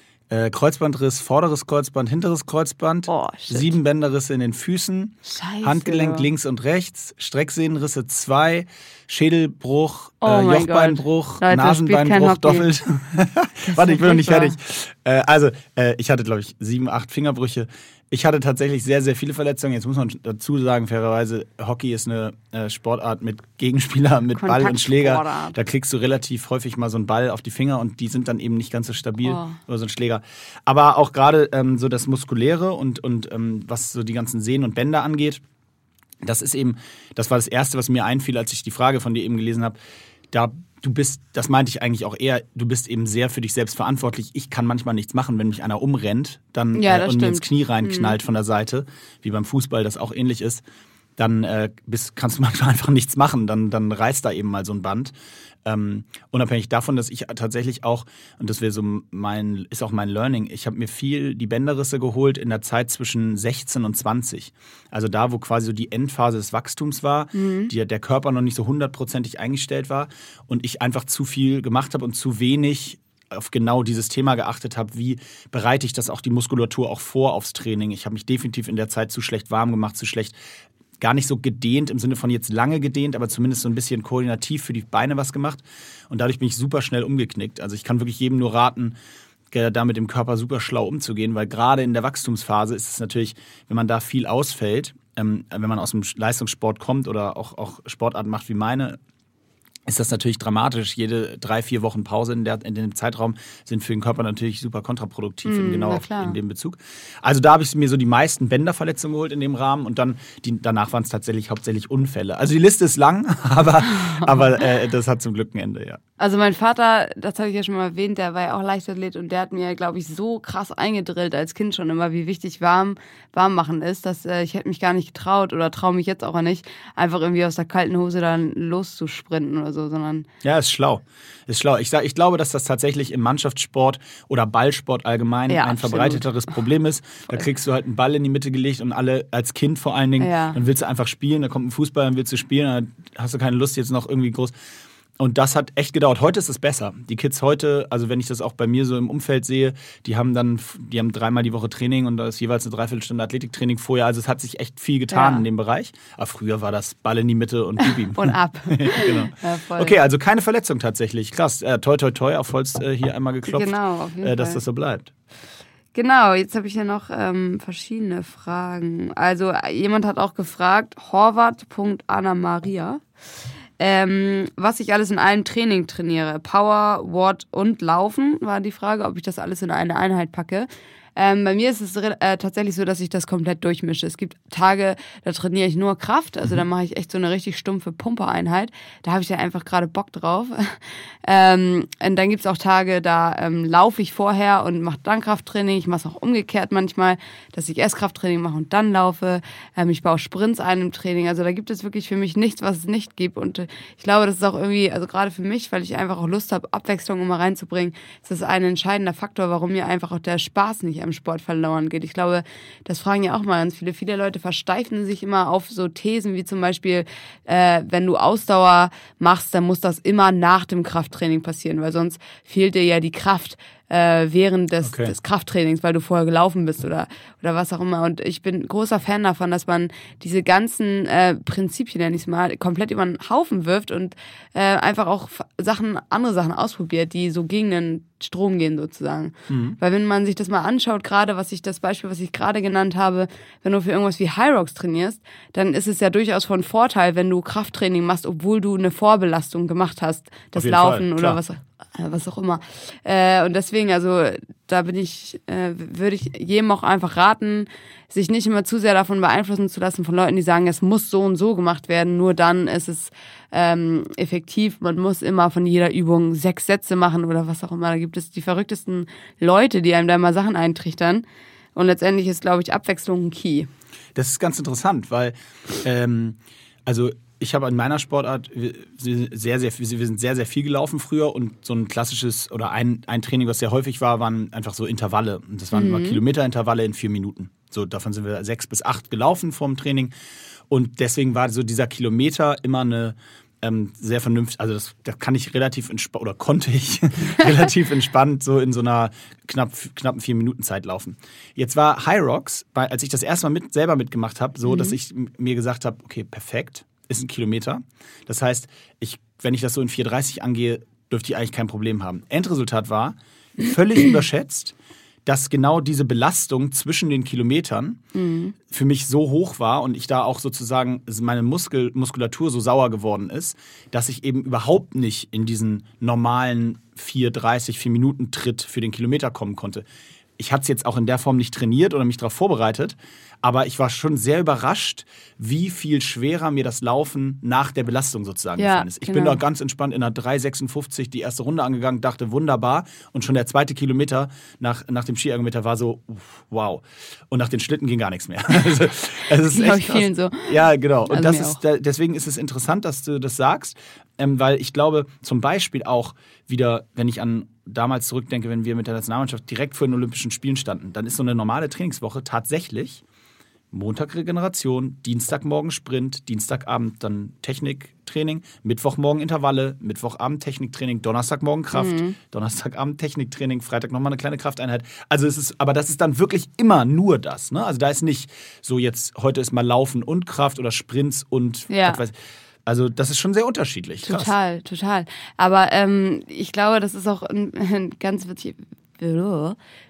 Äh, Kreuzbandriss, vorderes Kreuzband, hinteres Kreuzband, Oh, sieben Bänderrisse in den Füßen, Scheiße. Handgelenk links und rechts, Strecksehnenrisse zwei, Schädelbruch, Oh äh, Jochbeinbruch. Leute, Nasenbeinbruch doppelt. Warte, ich bin noch nicht fertig. Äh, also, äh, ich hatte, glaube ich, sieben, acht Fingerbrüche. Ich hatte tatsächlich sehr, sehr viele Verletzungen. Jetzt muss man dazu sagen, fairerweise, Hockey ist eine äh, Sportart mit Gegenspieler, mit Ball und Schläger. Da kriegst du relativ häufig mal so einen Ball auf die Finger und die sind dann eben nicht ganz so stabil Oh. oder so ein Schläger. Aber auch gerade ähm, so das Muskuläre und, und ähm, was so die ganzen Sehnen und Bänder angeht, das ist eben, das war das Erste, was mir einfiel, als ich die Frage von dir eben gelesen habe. Da du bist, das meinte ich eigentlich auch eher, du bist eben sehr für dich selbst verantwortlich. Ich kann manchmal nichts machen, wenn mich einer umrennt, dann Ja, äh, und mir ins. Knie reinknallt von der Seite, wie beim Fußball das auch ähnlich ist. Dann äh, bist, kannst du manchmal einfach nichts machen, dann, dann reißt da eben mal so ein Band. Ähm, unabhängig davon, dass ich tatsächlich auch, und das wäre so mein, ist auch mein Learning, ich habe mir viel die Bänderrisse geholt in der Zeit zwischen 16 und 20. Also da, wo quasi so die Endphase des Wachstums war, die, der Körper noch nicht so hundertprozentig eingestellt war und ich einfach zu viel gemacht habe und zu wenig auf genau dieses Thema geachtet habe, wie bereite ich das auch die Muskulatur auch vor aufs Training. Ich habe mich definitiv in der Zeit zu schlecht warm gemacht, zu schlecht gar nicht so gedehnt im Sinne von jetzt lange gedehnt, aber zumindest so ein bisschen koordinativ für die Beine was gemacht. Und dadurch bin ich super schnell umgeknickt. Also ich kann wirklich jedem nur raten, äh, da mit dem Körper super schlau umzugehen, weil gerade in der Wachstumsphase ist es natürlich, wenn man da viel ausfällt, ähm, wenn man aus dem Leistungssport kommt oder auch, auch Sportarten macht wie meine, ist das natürlich dramatisch. Jede drei, vier Wochen Pause in, der, in dem Zeitraum sind für den Körper natürlich super kontraproduktiv, in, genau auf, in dem Bezug. Also da habe ich mir so die meisten Bänderverletzungen geholt in dem Rahmen und dann die, danach waren es tatsächlich hauptsächlich Unfälle. Also die Liste ist lang, aber, aber äh, das hat zum Glück ein Ende, ja. Also mein Vater, das habe ich ja schon mal erwähnt, der war ja auch Leichtathlet und der hat mir, glaube ich, so krass eingedrillt als Kind schon immer, wie wichtig warm, warm machen ist, dass äh, ich hätte mich gar nicht getraut oder traue mich jetzt auch nicht, einfach irgendwie aus der kalten Hose dann loszusprinten oder so, sondern Ja, ist schlau. Ist schlau. Ich, sag, ich glaube, dass das tatsächlich im Mannschaftssport oder Ballsport allgemein Ja, ein absolut. verbreiteteres Problem ist. Da kriegst du halt einen Ball in die Mitte gelegt und alle als Kind vor allen Dingen, Ja. dann willst du einfach spielen, da kommt ein Fußball, dann willst du spielen, dann hast du keine Lust jetzt noch irgendwie groß. Und das hat echt gedauert. Heute ist es besser. Die Kids heute, also wenn ich das auch bei mir so im Umfeld sehe, die haben dann, die haben dreimal die Woche Training und da ist jeweils eine Dreiviertelstunde Athletiktraining vorher. Also es hat sich echt viel getan Ja. in dem Bereich. Aber früher war das Ball in die Mitte und gib ihm. und ab. genau. Ja. Okay, also keine Verletzung tatsächlich. Krass. Äh, toi, toi, toi, auf Holz äh, hier einmal geklopft, Genau, auf jeden äh, dass das so bleibt. Genau, jetzt habe ich hier noch ähm, verschiedene Fragen. Also äh, jemand hat auch gefragt, horvath.anna-maria, ähm, was ich alles in einem Training trainiere. Power, Watt und Laufen war die Frage, ob ich das alles in eine Einheit packe. Ähm, bei mir ist es äh, tatsächlich so, dass ich das komplett durchmische. Es gibt Tage, da trainiere ich nur Kraft, also da mache ich echt so eine richtig stumpfe Pumpereinheit. Da habe ich ja einfach gerade Bock drauf. ähm, und dann gibt es auch Tage, da ähm, laufe ich vorher und mache dann Krafttraining. Ich mache es auch umgekehrt manchmal, dass ich erst Krafttraining mache und dann laufe. Ähm, ich baue Sprints ein im Training. Also da gibt es wirklich für mich nichts, was es nicht gibt. Und äh, ich glaube, das ist auch irgendwie, also gerade für mich, weil ich einfach auch Lust habe, Abwechslung immer reinzubringen, ist das ein entscheidender Faktor, warum mir einfach auch der Spaß nicht am Sport verloren geht. Ich glaube, das fragen ja auch mal ganz viele. Viele Leute versteifen sich immer auf so Thesen wie zum Beispiel, äh, wenn du Ausdauer machst, dann muss das immer nach dem Krafttraining passieren, weil sonst fehlt dir ja die Kraft äh, während des, Okay. des Krafttrainings, weil du vorher gelaufen bist oder, oder was auch immer. Und ich bin großer Fan davon, dass man diese ganzen äh, Prinzipien, nenne ich es mal, komplett über den Haufen wirft und äh, einfach auch Sachen, andere Sachen ausprobiert, die so gegen den Strom gehen sozusagen. Weil wenn man sich das mal anschaut, gerade was ich das Beispiel, was ich gerade genannt habe, wenn du für irgendwas wie High Rocks trainierst, dann ist es ja durchaus von Vorteil, wenn du Krafttraining machst, obwohl du eine Vorbelastung gemacht hast, das Laufen Fall, oder was was auch immer. Äh, und deswegen, also da bin ich, äh, würde ich jedem auch einfach raten, sich nicht immer zu sehr davon beeinflussen zu lassen von Leuten, die sagen, es muss so und so gemacht werden. Nur dann ist es ähm, effektiv. Man muss immer von jeder Übung sechs Sätze machen oder was auch immer. Da gibt es die verrücktesten Leute, die einem da immer Sachen eintrichtern. Und letztendlich ist, glaube ich, Abwechslung ein Key. Das ist ganz interessant, weil ähm, also ich habe in meiner Sportart sehr, sehr, wir sind sehr, sehr viel gelaufen früher und so ein klassisches oder ein, ein Training, was sehr häufig war, waren einfach so Intervalle. Und das waren mhm. immer Kilometerintervalle in vier Minuten. So, davon sind wir sechs bis acht gelaufen vorm Training. Und deswegen war so dieser Kilometer immer eine ähm, sehr vernünftig, also das, das kann ich relativ entspannt, oder konnte ich relativ entspannt so in so einer knapp, knappen vier Minuten Zeit laufen. Jetzt war High Rocks, als ich das erste Mal mit, selber mitgemacht habe, so, mhm. dass ich mir gesagt habe, okay, perfekt, ist ein Kilometer. Das heißt, ich, wenn ich das so in 4,30 angehe, dürfte ich eigentlich kein Problem haben. Endresultat war völlig überschätzt, dass genau diese Belastung zwischen den Kilometern mhm. für mich so hoch war und ich da auch sozusagen meine Muskel, Muskulatur so sauer geworden ist, dass ich eben überhaupt nicht in diesen normalen 4,30, 4 Minuten Tritt für den Kilometer kommen konnte. Ich hatte es jetzt auch in der Form nicht trainiert oder mich darauf vorbereitet, aber ich war schon sehr überrascht, wie viel schwerer mir das Laufen nach der Belastung sozusagen ja, gefallen ist. Ich genau. bin da ganz entspannt in einer 3,56 die erste Runde angegangen, dachte wunderbar. Und schon der zweite Kilometer nach, nach dem Skiergometer war so, wow. Und nach den Schlitten ging gar nichts mehr. also, es ist echt ich vielen so. Ja, genau. Und also das ist, deswegen ist es interessant, dass du das sagst, ähm, weil ich glaube, zum Beispiel auch wieder, wenn ich an damals zurückdenke, wenn wir mit der Nationalmannschaft direkt vor den Olympischen Spielen standen, dann ist so eine normale Trainingswoche tatsächlich Montag Regeneration, Dienstagmorgen Sprint, Dienstagabend dann Techniktraining, Mittwochmorgen Intervalle, Mittwochabend Techniktraining, Donnerstagmorgen Kraft, mhm. Donnerstagabend Techniktraining, Freitag nochmal eine kleine Krafteinheit. Also es ist, aber das ist dann wirklich immer nur das. Ne? Also da ist nicht so jetzt, heute ist mal Laufen und Kraft oder Sprints und ja. etwas. Also das ist schon sehr unterschiedlich. Krass. Total, total. Aber ähm, ich glaube, das ist auch ein, ein ganz witzig